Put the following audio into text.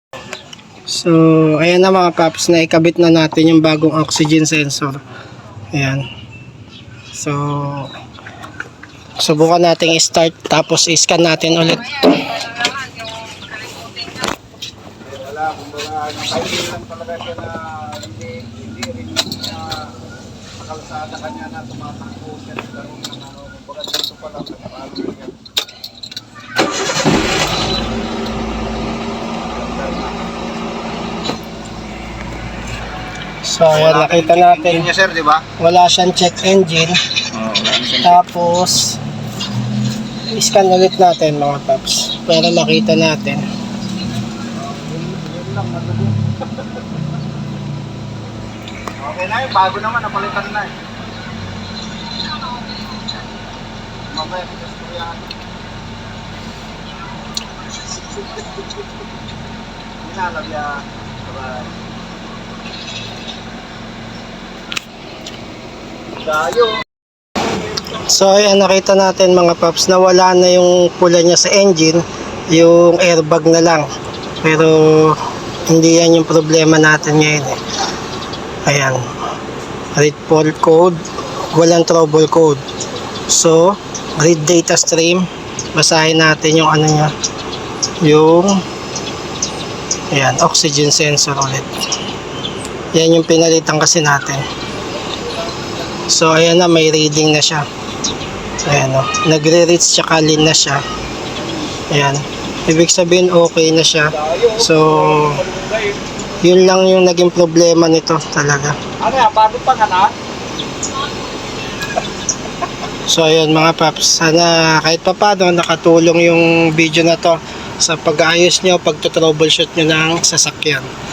So, ayan na mga paps, na ikabit na natin yung bagong oxygen sensor. Ayan. So, subukan natin i-start tapos i-scan natin ulit. Nakainin lang talaga siya na hindi, hindi rin niya sa kalsada kanya na tumatakbo siya sa laro ng ano, kumbaga dito pa lang nagpalo siya. So, ayan, nakita natin. niya sir, di ba? Wala siyang check engine. Siya. Tapos, i-scan ulit natin mga paps. Para makita natin. lang, okay na yun, bago naman, napalitan na eh. Mamaya, tigas ko yan. Inalagya. Bye. Tayo. So ayan nakita natin mga paps na wala na yung pula niya sa engine, yung airbag na lang. Pero hindi yan yung problema natin ngayon eh. Ayan. Read fault code, walang trouble code. So, read data stream, basahin natin yung ano niya, yung ayan, oxygen sensor ulit. Yan yung pinalitan kasi natin. So ayan na may reading na siya. Ayan o. Nagre-reach tsaka lean na siya. Ayan. Ibig sabihin okay na siya. So yun lang yung naging problema nito talaga. Ano yan, bago pa na? So ayun mga paps, sana kahit pa paano nakatulong yung video na to sa pag-ayos nyo, pag-troubleshoot nyo ng sasakyan.